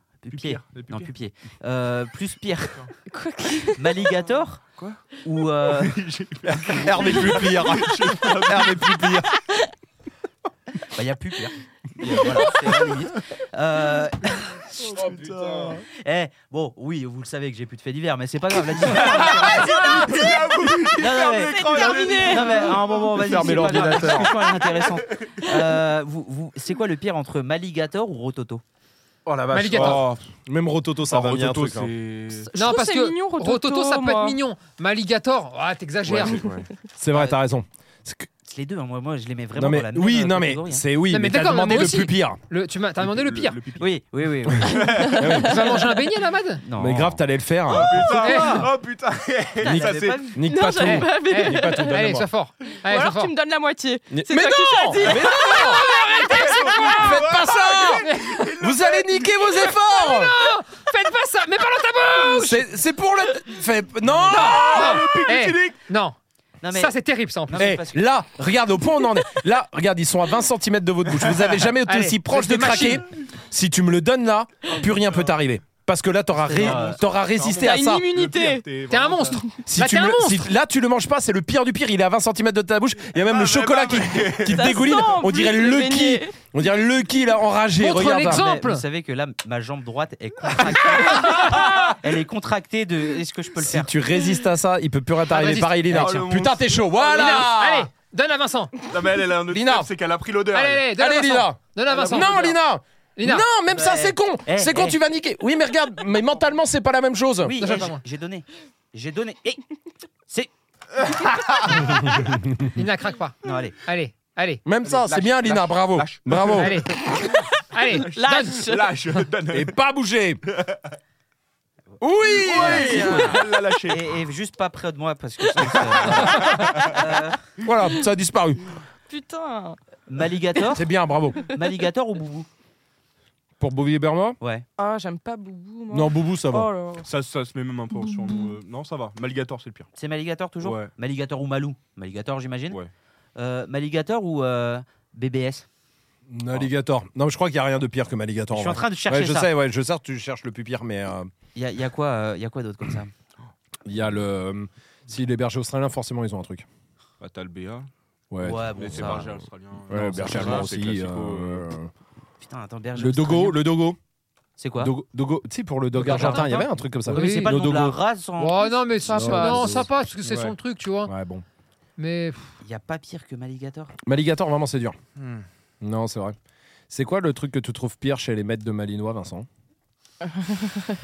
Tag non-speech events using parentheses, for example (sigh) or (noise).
Plus pire. Les Non, plus pupilles. pire. Euh, plus pire. (laughs) Quoi que- Maligator Quoi Ou. euh, (laughs) Hervé plus pire. Hervé plus pire. bah, il y a plus pire. Et, euh, voilà, c'est la limite. Euh, Oh, putain. Eh, bon, oui, vous le savez que j'ai plus de faits divers, mais c'est pas (laughs) grave. La discussion- Non, non, mais- Non, mais à un moment, vas-y, Fermez c'est pas grave, la l'ordinateur. discussion, elle est intéressante. Euh, vous- vous- c'est quoi le pire entre Maligator ou Rototo Oh la Maligator. Oh, Même Rototo, ça ça va va bien Rototo, truc. hein. c'est. Je Non, trouve parce c'est que mignon, Rototo, Rototo, ça peut moi. être mignon. Maligator, ah, Ouais, t'exagères. c'est- ouais. C'est vrai, t'as raison. C'est que- C'est les deux, hein, moi, moi je les mets vraiment Non mais dans la même oui, euh, non mais catégorie, hein. c'est oui, Non, mais mais t'as d'accord, mais demandé moi le aussi. plus pire. Le- tu m'as t'as demandé le pire. pipi. Oui, oui, oui. (laughs) oui. Tu vas manger un beignet là, (laughs) Mad Non. Mais grave, t'allais le faire. Oh putain! Eh. Oh putain! Ah, Ça, j'avais c'est- pas vu. Nick Non, pas tout. j'avais pas vu. Eh, Nick pas tout, Allez, donne-moi. sois fort. Ou Allez, sois alors fort. tu me donnes la moitié. Mais C'est toi qui non Eh, choisis. Mais non Faites pas ça Vous allez niquer vos efforts Faites pas ça, mais pas dans ta bouche C'est c'est pour le... Fait- Non Eh, Non, Non, mais- ça c'est terrible ça en plus. Non, Eh, mais parce que- là, regarde, au point où on en est. Là, regarde, ils sont à 20 cm de votre bouche. Vous avez jamais été Allez, aussi proche vous de êtes des craquer. Si tu me le donnes là, plus rien peut t'arriver. Parce que là, t'auras ré- vrai. t'auras résisté T'as à ça. une immunité. T'es un monstre Si Bah, tu t'es me- un si- là, tu le manges pas, c'est le pire du pire. Il est à 20 cm de ta bouche. Il y a même le chocolat qui, qui te Ça dégouline. sent en On plus dirait le Lucky. beignet. On dirait Lucky, là, enragé. Montre Regarde. l'exemple. Mais Exemple. vous savez que là, ma jambe droite est contractée. Elle est contractée de. Est-ce que je peux le Si faire tu résistes à ça, il peut plus rien t'arriver. résiste. Pareil, Lina. Ah, le Putain, t'es chaud. Voilà. Lina, Allez, donne à Vincent Non, mais elle, elle a un autre Lina. truc, c'est qu'elle a pris l'odeur. Allez, elle. allez, donne à Allez, Vincent Lina. Donne à Vincent Non, Lina. Lina Non, même ça, Eh, c'est con. eh, c'est con, eh. tu vas niquer. Oui, mais regarde, mais mentalement, c'est pas la même chose. Oui, Non, eh, j'aime pas, moi. j'ai donné. J'ai donné. Eh, Et c'est. Lina, craque pas. Non, allez. Allez, allez, Même ça, c'est bien, Lina. Bravo. lâche. Bravo. allez. Allez, Lâche. donne. Lâche, donne. Et pas bouger. Oui. (laughs) Elle l'a lâché. Et, et juste pas près de moi parce (laughs) que. sinon, ça- Voilà, ça a disparu. Putain. (laughs) Maligator C'est bien, bravo. Maligator ou Boubou Pour Bouvier Berma Ouais. Ah, j'aime pas Boubou. Moi. Non, Boubou, ça va. Oh là. là. Ça, ça se met même un peu sur nous. euh, Non, ça va. Malgator, c'est le pire. C'est Maligator toujours Ouais. Maligator ou Malou Maligator, j'imagine Ouais. Euh, Maligator ou euh, BBS Alligator. Non, mais je crois qu'il n'y a rien de pire que Maligator. Je suis vrai. en train de chercher ouais, je ça. sais, ouais, je sais, que tu cherches le plus pire, mais euh, Il y, a- il y a quoi, euh, il y a quoi d'autre comme ça il y a le. euh, si les bergers australiens, forcément, ils ont un truc. Bah, t'as le BA. Ouais. Mais c'est ça- berger australien. Ouais, Non, berger c'est allemand c'est aussi. classico, euh, euh, Putain, attends, berger Le dogo, australien. le dogo. C'est quoi Dogo, dogo- tu sais, pour le dog Dogo argentin, il y argentin. avait un truc comme ça. Non, mais c'est pas le le nom de la dogo. race. en- Oh non, mais ça Ça passe. Non, passe. ça passe, parce que c'est Ouais. son truc, tu vois. Ouais, bon. Mais Il n'y a pas pire que Maligator. Maligator, vraiment, c'est dur. Hmm. Non, c'est vrai. C'est quoi le truc que tu trouves pire chez les maîtres de Malinois, (laughs) Vincent